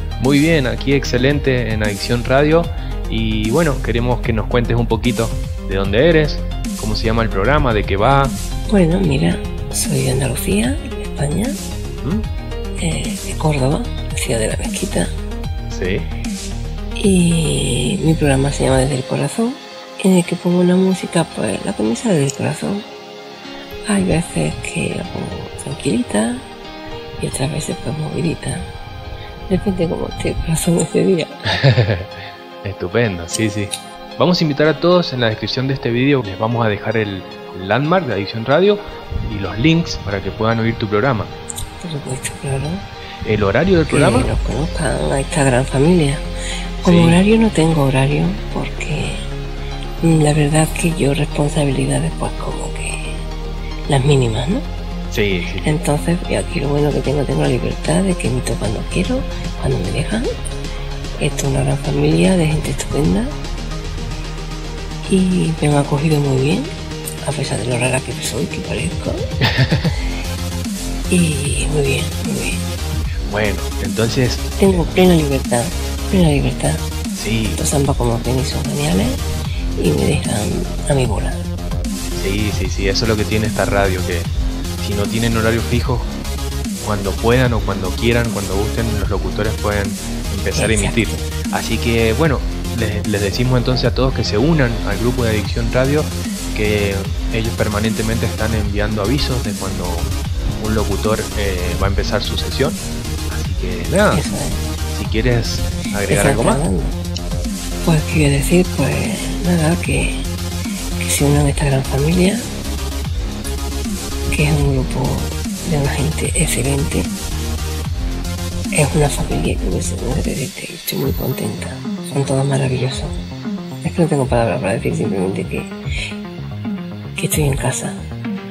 Muy bien, aquí excelente en Adicción Radio. Y bueno, queremos que nos cuentes un poquito de dónde eres, cómo se llama el programa, de qué va. Bueno, mira, soy de Andalucía, España, ¿Mm? eh, de Córdoba, ciudad de la Mezquita. Sí. Y mi programa se llama Desde el Corazón, en el que pongo una música, pues la comienza desde el corazón. Hay veces que la pongo tranquilita y otras veces pues movidita. Depende cómo esté el corazón ese día. Estupendo, sí, sí. Vamos a invitar a todos en la descripción de este vídeo, les vamos a dejar el landmark de Adicción Radio y los links para que puedan oír tu programa. Por supuesto, claro. El horario del Que programa, nos conozcan a esta gran familia. Como Sí. horario no tengo horario porque la verdad que yo responsabilidades pues como que las mínimas, ¿no? sí, sí. Entonces aquí lo bueno que tengo, tengo la libertad de que emito cuando quiero, cuando me dejan. Esto es una gran familia de gente estupenda y me han acogido muy bien, a pesar de lo rara que soy, que parezco. y muy bien, muy bien. Bueno, entonces, Tengo plena libertad, plena libertad. sí, Los ambas como tenis son geniales y me dejan a mi bola. sí, sí, sí, eso es lo que tiene esta radio, que si no tienen horario fijo, cuando puedan o cuando quieran, cuando gusten, los locutores pueden empezar a emitir. Así que bueno, les, les decimos entonces a todos que se unan al grupo de Adicción Radio, que ellos permanentemente están enviando avisos de cuando un locutor eh, va a empezar su sesión. Así que nada, es. si quieres agregar algo más. Pues quiero decir, pues nada, que, que se unan a esta gran familia, que es un grupo de una gente excelente. Es una familia que qué decirte, estoy muy contenta. Son todos maravillosos. Es que no tengo palabras para decir simplemente que, que estoy en casa.